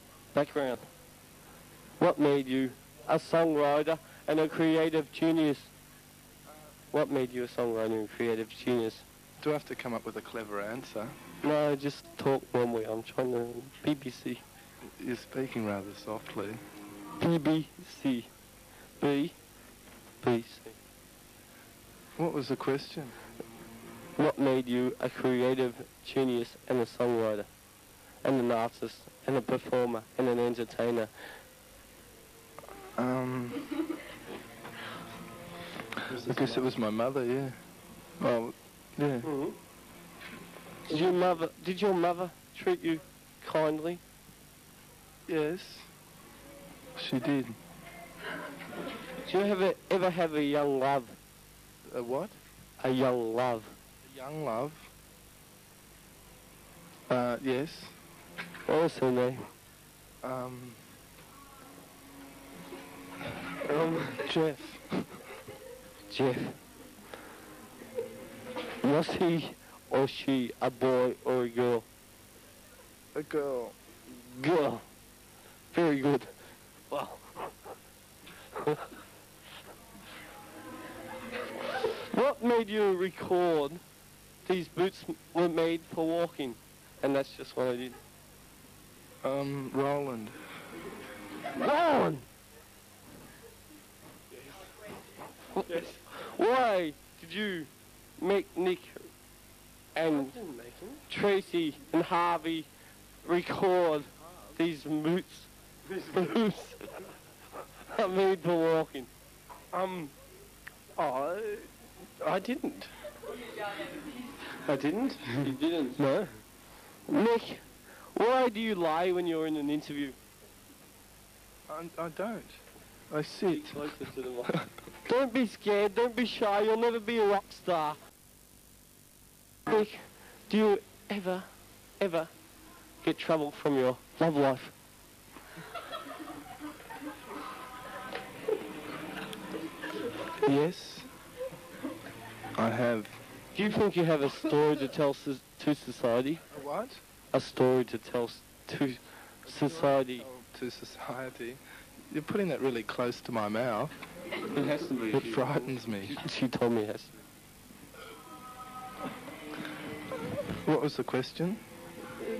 background? What made you a songwriter and a creative genius? What made you a songwriter and creative genius? Do I have to come up with a clever answer? No, just talk normally. I'm trying to BBC. You're speaking rather softly. BBC. B. B. C. What was the question? What made you a creative genius and a songwriter and an artist and a performer and an entertainer? Um, I guess it was my mother, yeah. Oh, yeah. Did your mother? Did your mother treat you kindly? Yes. She did. Did you ever ever have a young love? A what? A young love. A young love? Uh, yes. What was her name? Um, um, Jeff. Jeff. Was he or she a boy or a girl? A girl. Girl. Very good. Wow. what made you record these boots were made for walking? And that's just what I did. Um, Rowland. Rowland! Yes. Why did you make Nick and Tracy and Harvey record these boots? Boots are made for walking. Um, I, I didn't. I didn't. You didn't. No. Nick, why do you lie when you're in an interview? I, I don't. I sit. Closer to the mic. Don't be scared. Don't be shy. You'll never be a rock star. Nick, do you ever, ever get trouble from your love life? Yes. I have. Do you think you have a story to tell so- to society? A what? A story to tell to society? To society. You're putting that really close to my mouth. It has to be. It frightens me. She told me it has to What was the question?